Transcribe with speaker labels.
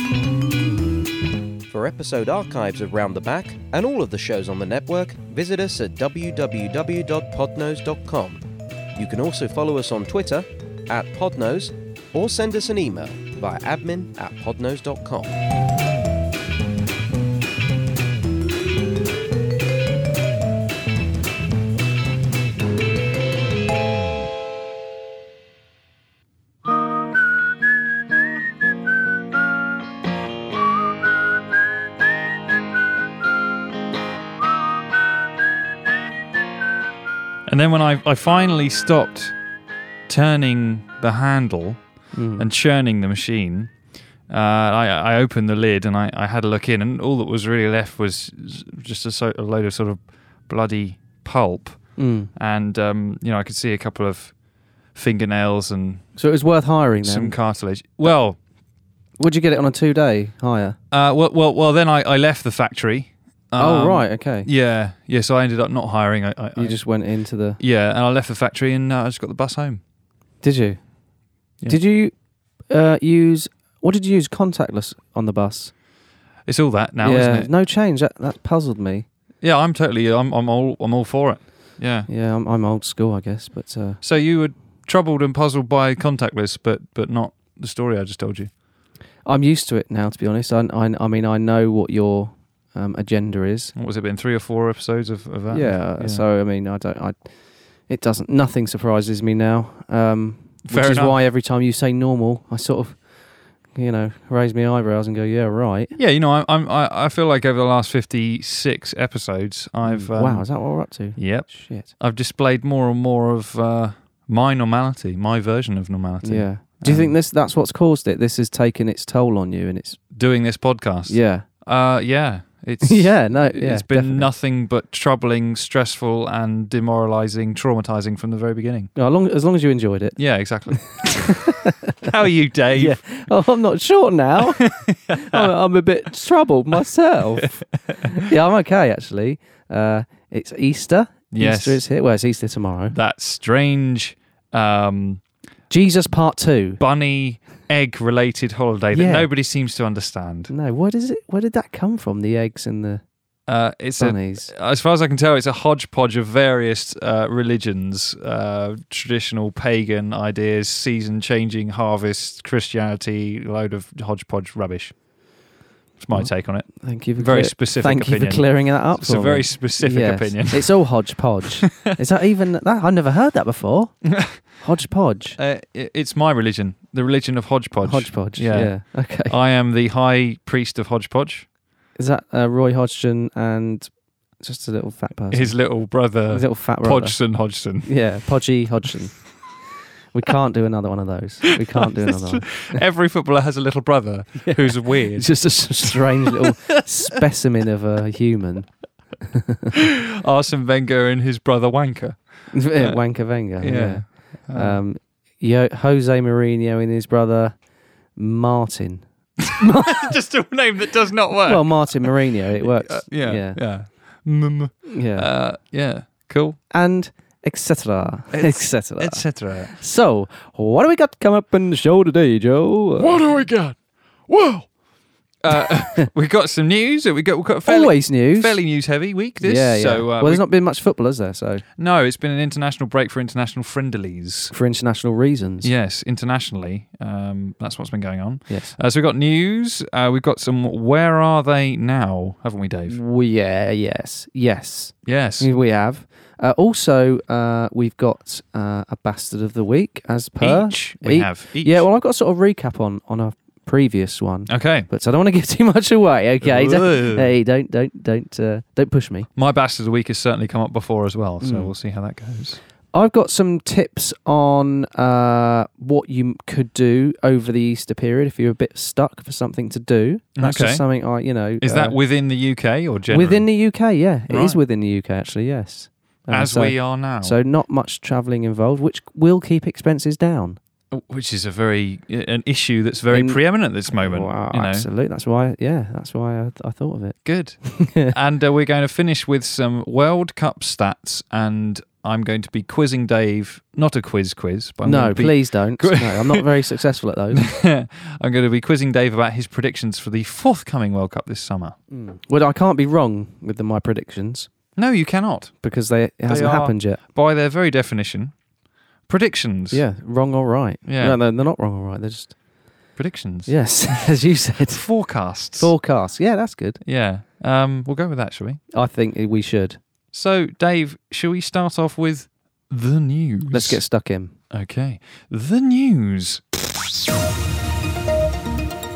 Speaker 1: For episode archives of Round the Back and all of the shows on the network, visit us at www.podnose.com. You can also follow us on Twitter at Podnose or send us an email via admin at podnose.com.
Speaker 2: And then when I, I finally stopped turning the handle
Speaker 3: Mm.
Speaker 2: and churning the machine, uh, I, I opened the lid and I, I had a look in, and all that was really left was just a, so, a load of sort of bloody pulp.
Speaker 3: Mm.
Speaker 2: And, um, you know, I could see a couple of fingernails and
Speaker 3: So it was worth hiring then.
Speaker 2: some cartilage. Well,
Speaker 3: Would you get it on a two day hire?
Speaker 2: uh, well, well, well then I, I left the factory.
Speaker 3: oh
Speaker 2: Um,
Speaker 3: right, okay.
Speaker 2: Yeah, yeah. So I ended up not hiring. I, I,
Speaker 3: you
Speaker 2: I-
Speaker 3: just went into the.
Speaker 2: yeah, and I left the factory and uh, I just got the bus home.
Speaker 3: Did you?
Speaker 2: Yeah.
Speaker 3: Did you uh, use what did you use contactless on the bus?
Speaker 2: It's all that now,
Speaker 3: yeah,
Speaker 2: isn't it?
Speaker 3: no change. That that puzzled me.
Speaker 2: Yeah, I'm totally. I'm, I'm all. I'm all for it. Yeah.
Speaker 3: Yeah, I'm, I'm old school, I guess, but uh,
Speaker 2: So you were troubled and puzzled by contactless, but but not the story I just told you.
Speaker 3: I'm used to it now. To be honest, I I, I mean I know what your um, agenda is.
Speaker 2: What was it? Been three or four episodes of, of that.
Speaker 3: yeah, So I mean, I don't. I it doesn't. Nothing surprises me now. Um, which
Speaker 2: Fair
Speaker 3: is
Speaker 2: enough.
Speaker 3: why every time you say normal, I sort of, you know, raise my eyebrows and go, yeah, right.
Speaker 2: Yeah, you know, I, I'm. I, I feel like over the last fifty six episodes, I've. Um,
Speaker 3: Mm, wow, is that what we're up to?
Speaker 2: Yep.
Speaker 3: Shit.
Speaker 2: I've displayed more and more of uh, my normality, my version of normality.
Speaker 3: Yeah. Do you
Speaker 2: Um,
Speaker 3: think this? That's what's caused it. This has taken its toll on you, and it's
Speaker 2: Doing this podcast.
Speaker 3: yeah,
Speaker 2: Uh, yeah. It's.
Speaker 3: yeah, no, yeah.
Speaker 2: it's been
Speaker 3: definitely.
Speaker 2: nothing but troubling, stressful, and demoralizing, traumatizing from the very beginning.
Speaker 3: No, as Oh, long as long as you enjoyed it.
Speaker 2: Yeah, exactly. How are you, Dave?
Speaker 3: Yeah. Oh, I'm not sure now. I'm, I'm a bit troubled myself. yeah, I'm okay actually. Uh, it's Easter.
Speaker 2: Yes.
Speaker 3: Easter is here. Well, it's Easter tomorrow.
Speaker 2: That strange um,
Speaker 3: Jesus Part Two.
Speaker 2: bunny egg related holiday that
Speaker 3: Yeah.
Speaker 2: nobody seems to understand.
Speaker 3: No, what is it? Where did that come from? The eggs and the
Speaker 2: Uh, it's a,
Speaker 3: bunnies.
Speaker 2: as far as I can tell, it's a hodgepodge of various uh, religions, uh, traditional pagan ideas, season changing, harvest, Christianity, load of hodgepodge rubbish. It's my
Speaker 3: Well,
Speaker 2: take on it.
Speaker 3: Thank you for
Speaker 2: Very
Speaker 3: Mm-hmm. clear-
Speaker 2: specific
Speaker 3: Thank you
Speaker 2: opinion.
Speaker 3: for clearing that up.
Speaker 2: it's a
Speaker 3: for
Speaker 2: very
Speaker 3: me.
Speaker 2: specific
Speaker 3: Yes.
Speaker 2: opinion.
Speaker 3: it's all hodgepodge. is that even that? I've never heard that before. Hodgepodge.
Speaker 2: Uh, i- it's my religion, the religion of hodgepodge.
Speaker 3: Hodgepodge.
Speaker 2: Yeah.
Speaker 3: Yeah. Okay.
Speaker 2: I am the high priest of hodgepodge.
Speaker 3: Is that uh, Roy Hodgson and just a little fat person?
Speaker 2: His uh, little brother,
Speaker 3: His little fat brother.
Speaker 2: Podgson Hodgson.
Speaker 3: Yeah, Podgy Hodgson. we can't do another one of those. We can't do another one.
Speaker 2: Every footballer has a little brother who's weird.
Speaker 3: It's just a s- strange little specimen of a human.
Speaker 2: Arsene Wenger and his brother Wanker.
Speaker 3: Wanker Wenger.
Speaker 2: Yeah. Uh.
Speaker 3: Yeah. Um, Yo- Jose Mourinho and his brother Martin.
Speaker 2: Just a name that does not work.
Speaker 3: Well, Martin Mourinho. It works.
Speaker 2: Uh, yeah.
Speaker 3: Yeah.
Speaker 2: Yeah. Mm,
Speaker 3: Yeah.
Speaker 2: Uh, yeah. Cool.
Speaker 3: and etc. etc.
Speaker 2: Etc.
Speaker 3: So, what do we got come up in the show today, Joe? Uh,
Speaker 2: What do we got? Well, uh, we got some news. We got we got a fairly,
Speaker 3: Always news.
Speaker 2: fairly news heavy week. This.
Speaker 3: yeah, yeah.
Speaker 2: So uh,
Speaker 3: well,
Speaker 2: we-
Speaker 3: there's not been much football, has there? So
Speaker 2: no, it's been an international break for international friendlies.
Speaker 3: for international reasons.
Speaker 2: Yes, internationally, um, that's what's been going on.
Speaker 3: Yes.
Speaker 2: Uh, so we've got news. Uh, we've got some. Where are they now? Haven't we, Dave?
Speaker 3: We, yeah. Yes. Yes.
Speaker 2: Yes.
Speaker 3: We have. Uh, also, uh, we've got uh, a bastard of the week as per.
Speaker 2: Each we
Speaker 3: Each.
Speaker 2: have. Each.
Speaker 3: Yeah. Well, I've got a sort of recap on on a previous one,
Speaker 2: Okay.
Speaker 3: but I don't want to give too much away. Okay.
Speaker 2: Ooh.
Speaker 3: Don't, hey, don't don't don't uh, don't push me.
Speaker 2: My bastard of the week has certainly come up before as well, so
Speaker 3: Mm.
Speaker 2: we'll see how that goes.
Speaker 3: I've got some tips on uh, what you m- could do over the Easter period if you're a bit stuck for something to do. That's
Speaker 2: Okay.
Speaker 3: just something I, you know.
Speaker 2: Is
Speaker 3: uh,
Speaker 2: that within the UK or generally?
Speaker 3: within the UK? Yeah, it is
Speaker 2: Right.
Speaker 3: within the UK actually. Yes, Uh,
Speaker 2: as
Speaker 3: so,
Speaker 2: we are now,
Speaker 3: So not much travelling involved, which will keep expenses down.
Speaker 2: which is a very an issue that's very
Speaker 3: In-
Speaker 2: preeminent at this moment.
Speaker 3: Wow,
Speaker 2: you know.
Speaker 3: absolutely. That's why. Yeah, that's why I, th- I thought of it.
Speaker 2: Good. and uh, we're going to finish with some World Cup stats and I'm going to be quizzing Dave, not a quiz quiz, but I'm
Speaker 3: no,
Speaker 2: going to be,
Speaker 3: please don't. No, I'm not very successful at those.
Speaker 2: I'm going to be quizzing Dave about his predictions for the forthcoming World Cup this summer.
Speaker 3: Mm. Well, I can't be wrong with the, my predictions
Speaker 2: No, you cannot.
Speaker 3: because they it hasn't
Speaker 2: are-
Speaker 3: happened yet.
Speaker 2: By their very definition, predictions.
Speaker 3: Yeah, wrong or right.
Speaker 2: Yeah.
Speaker 3: No, they're, they're not wrong or right. They're just
Speaker 2: Predictions.
Speaker 3: yes, as you said.
Speaker 2: Forecasts.
Speaker 3: Forecast. Yeah, that's good.
Speaker 2: yeah. Um, we'll go with that, shall we?
Speaker 3: I think we should.
Speaker 2: So, Dave, shall we start off with the news?
Speaker 3: Let's get stuck in.
Speaker 2: Okay. The news.